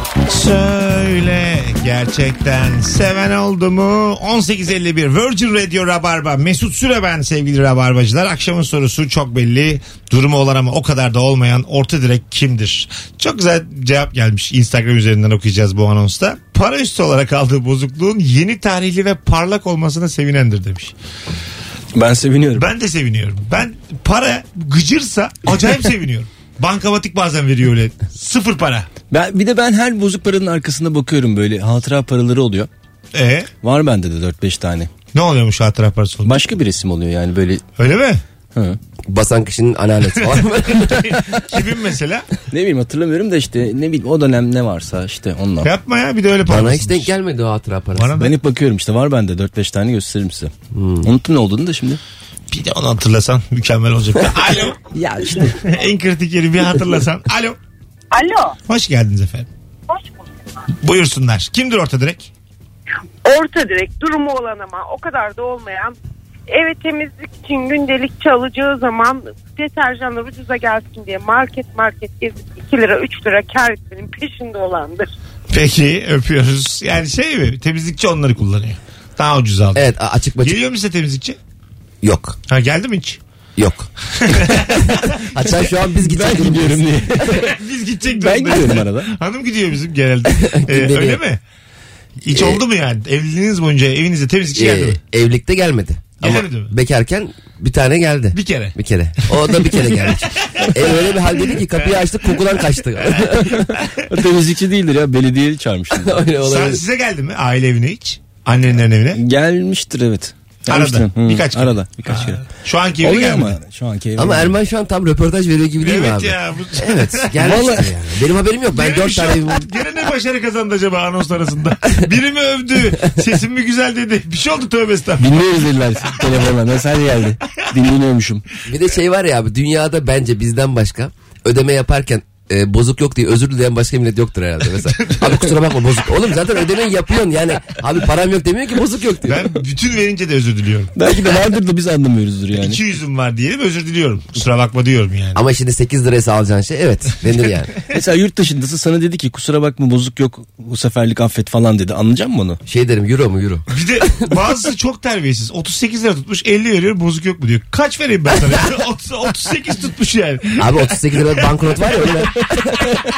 Söyle gerçekten seven oldu mu? 1851 Virgin Radio Rabarba Mesut Süre ben sevgili Rabarbacılar. Akşamın sorusu çok belli. Durumu olan ama o kadar da olmayan orta direk kimdir? Çok güzel cevap gelmiş. Instagram üzerinden okuyacağız bu anonsta. Para üstü olarak aldığı bozukluğun yeni tarihli ve parlak olmasına sevinendir demiş. Ben seviniyorum. Ben de seviniyorum. Ben para gıcırsa acayip seviniyorum. Bankamatik bazen veriyor öyle. Sıfır para. Ben, bir de ben her bozuk paranın arkasında bakıyorum böyle hatıra paraları oluyor. E Var bende de 4-5 tane. ne oluyormuş hatıra parası olunca? Başka bir resim oluyor yani böyle. Öyle mi? Hı. Basan kişinin ananesi falan. Kimin mesela? Ne bileyim hatırlamıyorum da işte ne bileyim o dönem ne varsa işte onunla. Yapma ya bir de öyle Bana parası. hiç denk gelmedi o hatıra parası. Bana da Ben hep bakıyorum işte var bende 4-5 tane gösteririm size. Hmm. Unuttum ne olduğunu da şimdi. bir de onu hatırlasan mükemmel olacak. Alo. Ya işte. en kritik yeri bir hatırlasan. Alo. Alo. Hoş geldiniz efendim. Hoş bulduk. Buyursunlar. Kimdir orta direkt? Orta direkt durumu olan ama o kadar da olmayan eve temizlik için gündelik çalacağı zaman deterjanlar ucuza gelsin diye market market gezip 2 lira 3 lira kar etmenin peşinde olandır. Peki öpüyoruz. Yani şey mi? Temizlikçi onları kullanıyor. Daha ucuz aldı. Evet a- açık maçık. Geliyor mu size temizlikçi? Yok. Ha geldi mi hiç? Yok. Hatta şu an biz gideceğiz. gidiyorum diye. Biz gidecek Ben durumdayız. gidiyorum arada. Hanım gidiyor bizim genelde. Ee, Gideriyor. öyle mi? Hiç Ee, oldu mu yani? Evliliğiniz boyunca evinize temizlikçi geldi mi? Ee, evlilikte gelmedi. Ama Gelemedi mi? bekarken bir tane geldi. Bir kere. Bir kere. O da bir kere geldi. Ev öyle bir haldeydi ki kapıyı açtık kokudan kaçtı. O temizlikçi değildir ya belediye çağırmıştım. öyle Sen olabilir. size geldi mi? Aile evine hiç? Annenlerin evine? Gelmiştir evet. Arada. Gelmiştir. Hı, Birkaç kere. Arada birkaç kere. Şu anki evine Oluyor gelmedi. ama şu anki evim. Ama Erman şu an tam röportaj veriyor gibi değil mi Evet abi? ya. Bu... Evet gelmiştir Vallahi- yani. Benim haberim yok. Ben Gene bir dört şey tane evim oldu. Gene ne başarı kazandı acaba anons arasında? Biri mi övdü? Sesim mi güzel dedi? Bir şey oldu tövbe estağfurullah. Dinliyoruz dediler telefonla. Nasıl hadi geldi? Dinliyormuşum. Bir de şey var ya abi dünyada bence bizden başka ödeme yaparken e, bozuk yok diye özür dileyen başka millet yoktur herhalde mesela. abi kusura bakma bozuk. Oğlum zaten ödemeyi yapıyorsun yani. Abi param yok demiyor ki bozuk yok diyor. Ben bütün verince de özür diliyorum. Belki de vardır da biz anlamıyoruzdur yani. İki yüzüm var diyelim özür diliyorum. Kusura bakma diyorum yani. Ama şimdi 8 lirası alacağın şey evet denir yani. Mesela yurt dışındasın sana dedi ki kusura bakma bozuk yok bu seferlik affet falan dedi. Anlayacak mısın onu? Şey derim euro mu euro. Bir de bazısı çok terbiyesiz. 38 lira tutmuş 50 veriyor bozuk yok mu diyor. Kaç vereyim ben sana? 30, 38 tutmuş yani. Abi 38 liralık banknot var ya öyle.